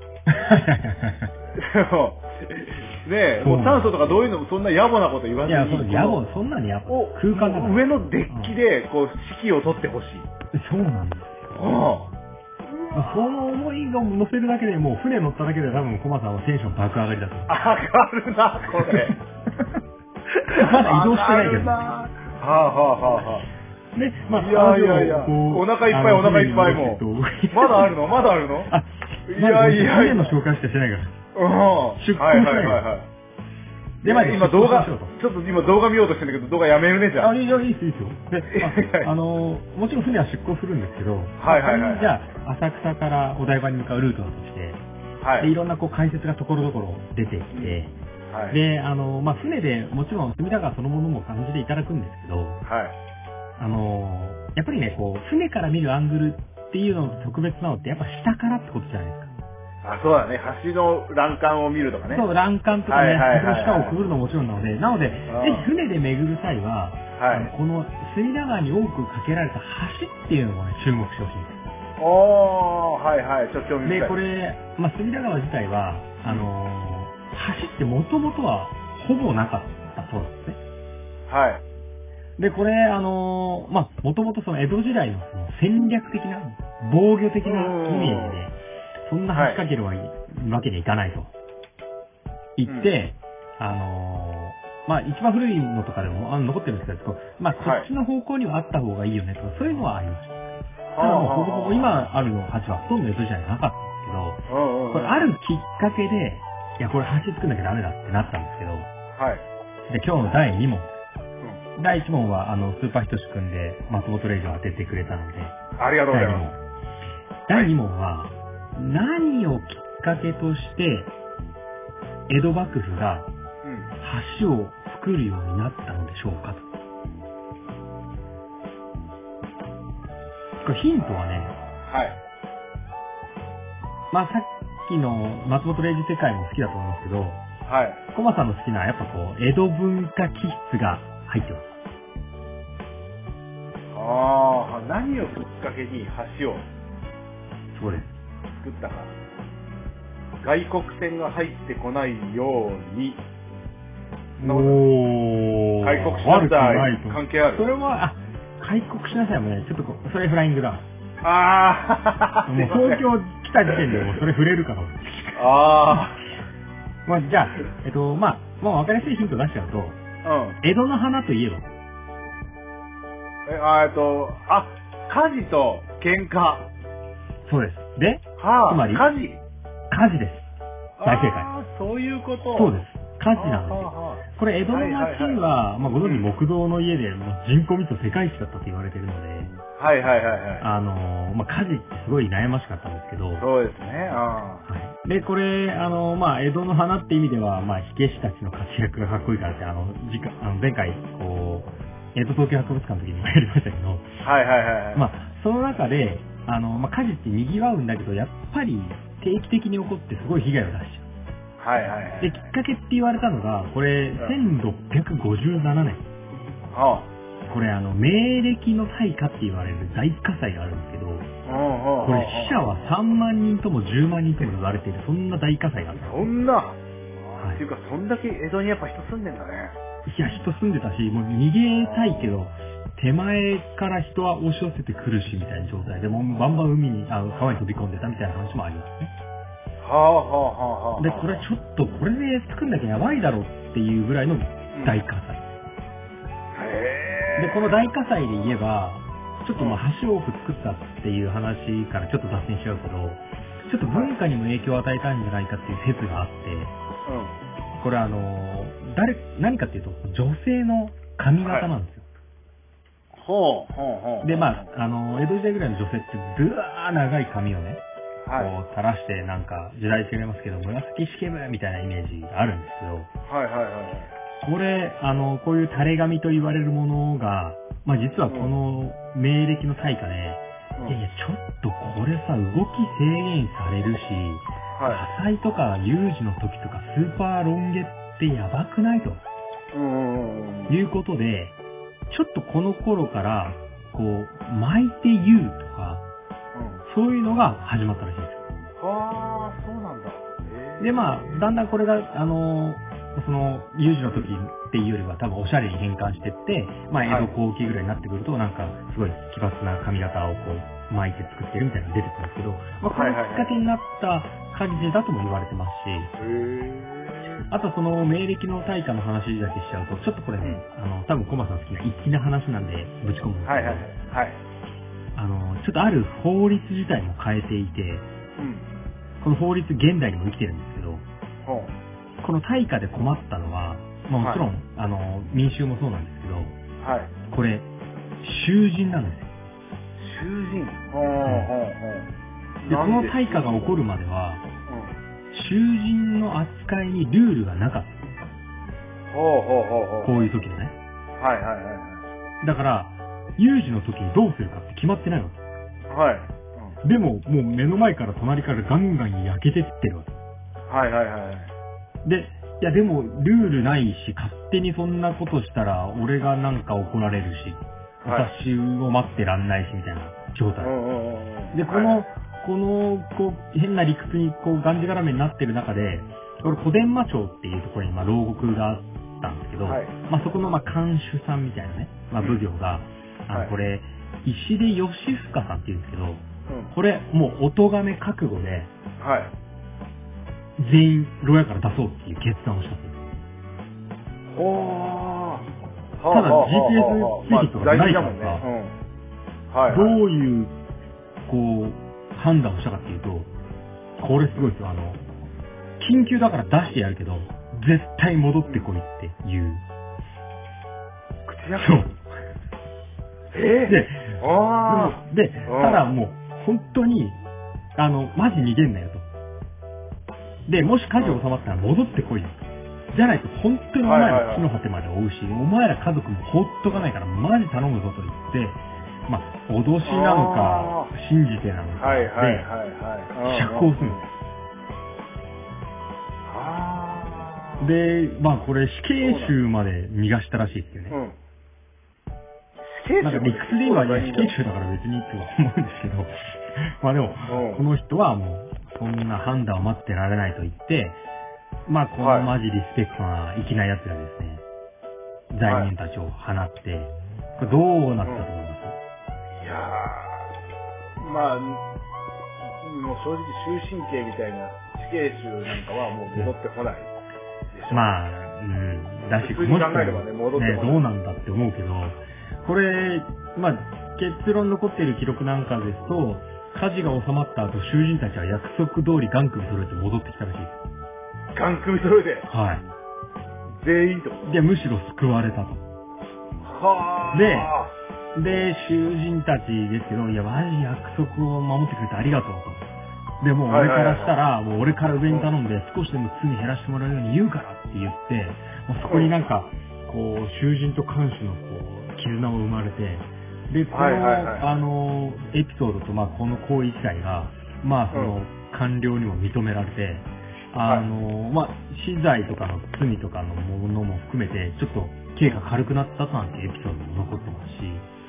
ねえ、もう炭素とかどういうのもそんな野暮なこと言わいずに。や、そう、野暮、そんなにやっぱを空間だから上のデッキでこう指揮を取ってほしい。そうなんですよ。うまあその思いを乗せるだけでもう船乗っただけで多分コマさんはテンション爆上が りだと思う。上がるな、これ。まだ移動してない上がけるどな。。はあはあはあはあ。で、まあ、いやいやいや彼女をこうお腹いっぱいあのお腹いっぱいもう船に乗せてまだあるのまだあるのあ、い まだやいやい船や。の紹介しかしてないから。うん。出航はいはいはいはい。でまあ今動画、出ち航しょましょっと今動画見ようとしてんだけど、動画やめるね、じゃあ。あ、いや、いいです、いいですよ。 いやいで、やああの、もちろん船は出航するんですけど、はいはいはいまあ仮にじゃあ、浅草からお台場に向かうルートだとして、はで、いい。ろんなこう解説がところどころ出てきて、はい。で、あの、まあ、船でもちろん隅田川そのものも感じていただくんですけど、はい。あのやっぱりね、こう、船から見るアングルっていうの特別なのって、やっぱ下からってことじゃないですか。あ、そうだね。橋の欄干を見るとかね。そう、欄干とかはね、いはいはいはいその下をくぐるのももちろんなので、なので、ぜひ船で巡る際は、はいあのこの隅田川に多くかけられた橋っていうのをね、注目してほしいんです。おー、はいはい。ちょっと興味深い。で、これ、まあ、隅田川自体は、あのー橋ってもともとはほぼなかった頃ですね。はい。で、これ、あのーまあ、もともとその江戸時代のその戦略的な、防御的なイメージで、そんな橋かけるはいわけにいかないと。言って、あのーまあ、一番古いのとかでもあの残ってるんですけど、まあ、こはいっちの方向にはあった方がいいよねとか、そういうのはありました。ただもうほぼほぼあ今あるの橋はほとんど江戸時代じゃなかったんですけど、あ、うんうんうん。これあるきっかけで、いや、これ橋作んなきゃダメだってなったんですけど、はい。で、今日の第2問。うん。第1問は、あの、スーパーひとしくんで松本零士を当ててくれたので、ありがとうご第ざい2ま問。第2問は、何をきっかけとして、江戸幕府がす。うん。橋を作るようになったのでしょうかと。これヒントはね、はい。まあさっきの松本零士世界も好きだと思いますけど、はい。コマさんの好きなやっぱこう、江戸文化気質が入ってます。ああ、何をきっかけに橋をそうです。作ったか。外国船が入ってこないように、お外国船隊関係あそる。れは、あ、開国しなさいもね、ちょっとこう、それフライングだ。もあ あ、うすいません東京来た時点でもうそれ触れるから。あまあ、じゃあ、えっと、まあ、もう分かりやすいヒント出しちゃうと、あ、うん。江戸の花といえば、え、あーえっと、あ、火事と喧嘩。はそうです。で、あ、つまり火事。火事です。大正解あー。そういうこと。そうです。火事なんですよ。す。これ江戸の町は、はいはいまあ、ご存知木造の家で、もう人口密度世界一だったと言われてるので、はいはいはいはい。あのーまあ、火事ってすごい悩ましかったんですけど、そうですね。あはいで、これ、あの、まあ、江戸の花って意味では、まあ、火消したちの活躍がかっこいいからって、あの、次回あの前回、こう、江戸東京博物館の時にもやりましたけど、ーはいはいはいはい。まあ、その中で、あの、まあ、火事って賑わうんだけど、やっぱり定期的に起こってすごい被害を出しちゃはいはいはう。い。で、きっかけって言われたのが、これ、ん1657年。はこれ、あの、明暦の大火って言われる大火災があるんですけど、あ、うんうんうんうんこれ死者は3万人とも10万人とも言われている、そんな大火災があったんですそんな、いっていうか、そんだけ江戸にやっぱ人住んでんだね。いや、人住んでたし、もう逃げたいけど、手前から人は押し寄せてくるし、みたいな状態で、もうバンバン海に、あの川に飛び込んでたみたいな話もありますね。はあはあはあはあ。で、これはちょっと、これで作んなきゃやばいだろうっていうぐらいの大火災。へえ。で、この大火災で言えば、ちょっとまあ橋を多く作ったっていう話からちょっと脱線しちゃうけど、ちょっと文化にも影響を与えたんじゃないかっていう説があって、うん。これあの、誰、何かっていうと、女性の髪型なんですよ。ほう、ほう、ほう。で、まあ、あの、江戸時代ぐらいの女性って、ずわー長い髪をね、あはい。こう垂らして、なんか、時代違いますけど、紫式部みたいなイメージがあるんですはいはいはいはい。けど、これ、あの、こういう垂れ髪と言われるものが、まあ実はこの明暦の大火で、うんいやいや、ちょっとこれさ、動き制限されるし、は火災とか有事の時とか、スーパーロン毛ってやばくないと。い。うんうんうんうん。いうことで、ちょっとこの頃から、こう、巻いて言うとか、うんそういうのが始まったらしいんですよ。はあ、そうなんだ。へえで、まあ、だんだんこれが、あのーその、有事の時っていうよりは多分おしゃれに変換してって、まあ、はい江戸後期ぐらいになってくると、なんか、すごい奇抜な髪型をこう、巻いて作ってるみたいなのが出てくるんですけど、まあ、これがきっかけになった感じだとも言われてますし、へえ。あとその、明暦の大火の話だけしちゃうと、ちょっとこれ、うんあの、多分コマさん好きな粋な話なんで、ぶち込むんですけど、はいはいはい。はい。あの、ちょっとある法律自体も変えていて、うん。この法律現代にも生きてるんですけど、ほう。この大火で困ったのは、まあ、もちろん、はあの、民衆もそうなんですけど、はい。これ、囚人なんですよ。囚人。ほうほうほう。で、この大大火が起こるまでは、うん。囚人の扱いにルールがなかっほうほうほうた。ほう。こういう時でね。はいはいはいだから、有事の時にどうするかって決まってないわはい。はい。け。でも、もう目の前から隣からガンガン焼けてってるわけ。うんはいはいはいはい。で、いやでも、ルールないし、勝手にそんなことしたら、俺がなんか怒られるし、はい私を待ってらんないし、みたいな状態う。んうんうんうん。で、こはのい、この、こう、変な理屈に、こう、がんじがらめになってる中で、これ、小伝馬町っていうところに、まあ、牢獄があっけど、はいまあ、そこのまあ監修さんみたいなね、まあ、うん奉行が、あのはいこれ石出義深さんっていうんですけどうん。これもう音がめ覚悟ではい。全員牢屋から出そうっていう決断をしたそうですほー。ただ GPS ついてとかまないからさあ大事だもんね。うん。はい、はい。どういうこう判断をしたかっていうとこれすごいですよあの緊急だから出してやるけど絶対戻ってこいっていう、口約そうえでー、あで、うんただもう、本当に、あの、マジ逃げんなよと。で、もし火事収まったら戻ってこいよ。じゃないと、本当にお前はいはいはらい地の果てまで追うし、お前ら家族も放っとかないから、マジ頼むぞと言って、まあ、脅しなのか、信じてなのあ。か、はいで、はいはいはい。釈放するんあー。です。で、まあこれ死刑囚まで逃がしたらしいっていううね。ん。死刑なんか理屈で言えば、いや死刑囚だから別にって思うんですけど、 まあでも、この人はもう、そんな判断を待ってられないと言って、まあ、こはのいマジリスペクトな粋な奴がですね、罪人たちを放って、これどうなったと思いますいやー、まあ、もう正直、終身刑みたいな死刑囚なんかはもう戻ってこないでしょ。あ、まあ、うん、だし、普通に考えればね戻ってこないね、どうなんだって思うけど、これ、まあ、結論残っている記録なんかですと、火事が収まった後、囚人たちは約束通り眼首揃えて戻ってきたらしいで眼首揃えてす。は全員ってことい。で、むしろ救われたと。はー。でで、囚人たちですけど、いや、マジ約束を守ってくれてありがとうと。で、もう俺からしたら、もう俺から上に頼んで、少しでも罪減らしてもらうように言うからって言って、もうそこになんか、こう、囚人と看守のこう、絆も生まれて、で、この、はいはいはいあの、エピソードと、まあ、この行為自体が、まあ、その、官僚にも認められて、あの、まあ、資材とかの罪とかのものも含めて、ちょっと、刑が軽くなったなんていうエピソードも残ってますし、